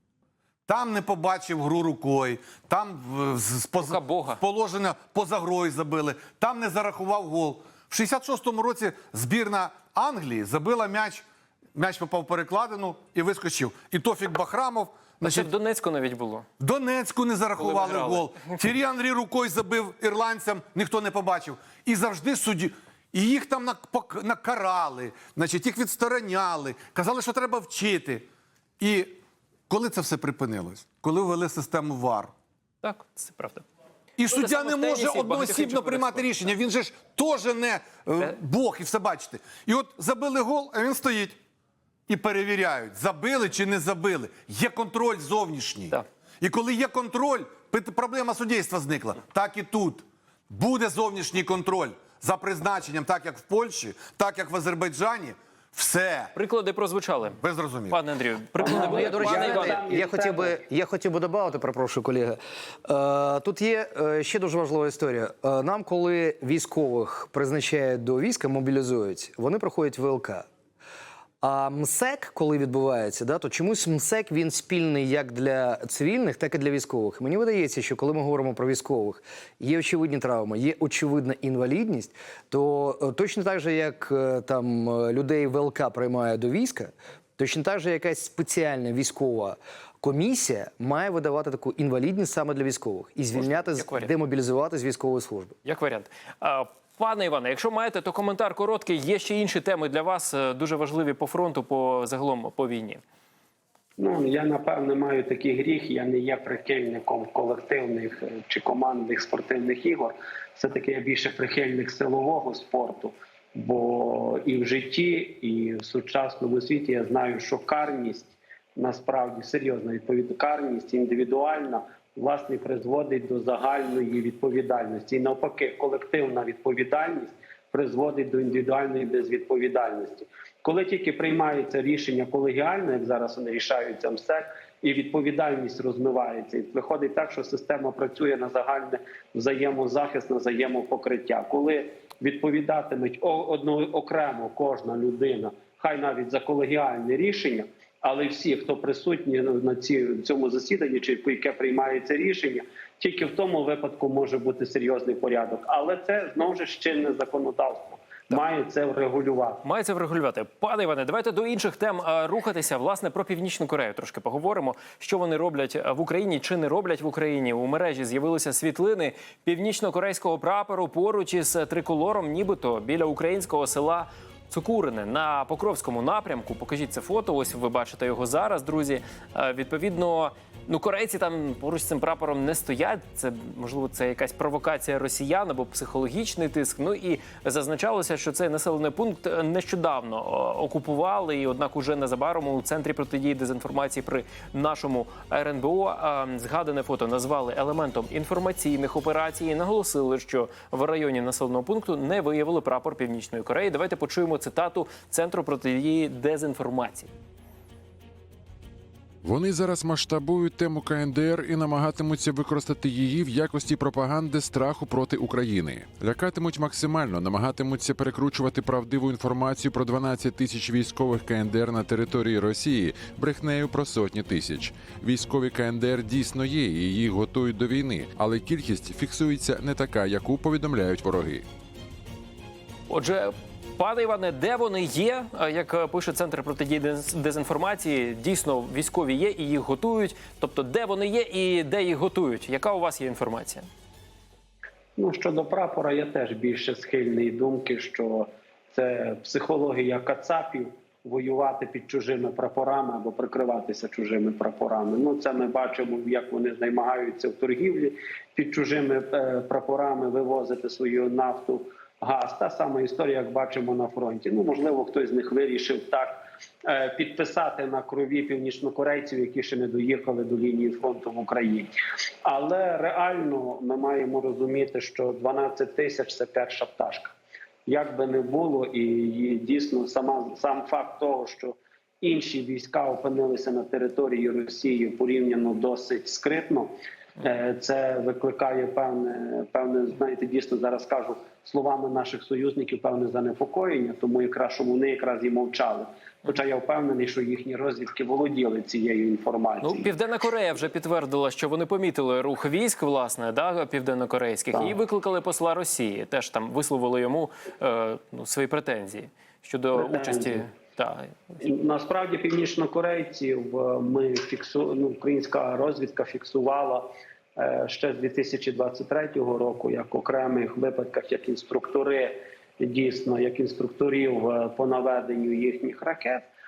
Там не побачив гру рукою, там з, Бога. положення поза грою забили, там не зарахував гол. В 66-му році збірна Англії забила м'яч, м'яч попав в перекладину і вискочив. І Тофік Бахрамов, значить, в Донецьку навіть було. в Донецьку не зарахували гол. Тірі Анрі рукою забив ірландцям, ніхто не побачив. І завжди судді. І їх там нак- накарали, значить, їх відстороняли, казали, що треба вчити. І коли це все припинилось? Коли ввели систему ВАР. Так, це правда. І те суддя не може одноосібно приймати рішення. Він же ж теж не е, Бог і все бачите. І от забили гол, а він стоїть. І перевіряють, забили чи не забили. Є контроль зовнішній. Так. І коли є контроль, пит- проблема суддівства зникла. Так і тут. Буде зовнішній контроль за призначенням, так як в Польщі, так як в Азербайджані. Все. Приклади прозвучали. Ви зрозуміли. Пане Андрію, приклади були. Я, до речі, Іване, я хотів би, я хотів би додати, перепрошую, колеги. Е, тут є е, ще дуже важлива історія. Е, нам, коли військових призначають до війська, мобілізують, вони проходять ВЛК. А МСЕК, коли відбувається, да, то чомусь МСЕК він спільний як для цивільних, так і для військових. Мені видається, що коли ми говоримо про військових, є очевидні травми, є очевидна інвалідність, то е, точно так же, як е, там е, людей ВЛК приймає до війська, точно так же якась спеціальна військова комісія має видавати таку інвалідність саме для військових і звільняти, з- демобілізувати з військової служби. Як варіант. Пане Іване, якщо маєте, то коментар короткий. Є ще інші теми для вас е, дуже важливі по фронту, по загалом по війні. Ну я напевне маю такий гріх. Я не є прихильником колективних е, чи командних спортивних ігор. Все таки я більше прихильник силового спорту. Бо і в житті, і в сучасному світі я знаю, що карність насправді серйозна відповідальність, індивідуальна, власне, призводить до загальної відповідальності. І навпаки, колективна відповідальність призводить до індивідуальної безвідповідальності. Коли тільки приймається рішення колегіально, як зараз вони рішаються МСЕК, і відповідальність розмивається, і виходить так, що система працює на загальне взаємозахист, на взаємопокриття. Коли відповідатимуть о- одно окремо кожна людина, хай навіть за колегіальне рішення. Але всі, хто присутні на ці цьому засіданні, чи по яке приймається рішення, тільки в тому випадку може бути серйозний порядок. Але це знову ж чинне законодавство має це врегулювати. Має це врегулювати. Пане Іване, давайте до інших тем е, рухатися. Власне про північну Корею трошки поговоримо. Що вони роблять е, в Україні чи не роблять в Україні? У мережі з'явилися світлини північно-корейського прапору поруч із триколором, нібито біля українського села. Цукурине на Покровському напрямку. Покажіть це фото. Ось ви бачите його зараз, друзі. Е, Відповідно, ну корейці там поруч з цим прапором не стоять. Це можливо це якась провокація росіян або психологічний тиск. Ну і зазначалося, що цей населений пункт е, нещодавно е, окупували. І однак, уже незабаром у центрі протидії дезінформації при нашому РНБО е, згадане фото назвали елементом інформаційних операцій. і Наголосили, що в районі населеного пункту не виявили прапор Північної Кореї. Давайте почуємо цитату центру протидії дезінформації. Вони зараз масштабують тему КНДР і намагатимуться використати її в якості пропаганди страху проти України. Лякатимуть максимально, намагатимуться перекручувати правдиву інформацію про 12 тисяч військових КНДР на території Росії брехнею про сотні тисяч. Військові КНДР дійсно є, і їх готують до війни, але кількість фіксується не така, яку повідомляють вороги. Отже, пане Іване, де вони є? Як е, пише центр протидії дезінформації, дійсно військові є і їх готують. Тобто, де вони є і де їх готують? Яка у вас є інформація? Ну щодо прапора, я теж більше схильний думки, що це психологія кацапів воювати під чужими прапорами або прикриватися чужими прапорами. Ну це ми бачимо, як вони намагаються в торгівлі під чужими е, прапорами вивозити свою нафту. Газ та сама історія, як бачимо на фронті. Ну можливо, хтось з них вирішив так е, підписати на крові північнокорейців, які ще не доїхали до лінії фронту в Україні. Але реально ми маємо розуміти, що 12 тисяч це перша пташка. Як би не було, і, і дійсно сама сам факт того, що інші війська опинилися на території Росії порівняно досить скритно. Е, Це викликає певне, певне, знаєте, дійсно зараз кажу словами наших союзників, певне занепокоєння, тому якраз що вони якраз і мовчали. Хоча я впевнений, що їхні розвідки володіли цією Ну, інформацією. Південна Корея вже підтвердила, що вони помітили рух військ, власне, да, південнокорейських, Так. і викликали посла Росії. Теж там висловили йому е, ну, свої претензії щодо Претензії. участі. Та, Насправді північнокорейців ми фіксу... ну, українська розвідка фіксувала е, ще з 2023 року, як окремих випадках, як інструктори, дійсно, як інструкторів е, по наведенню їхніх ракет.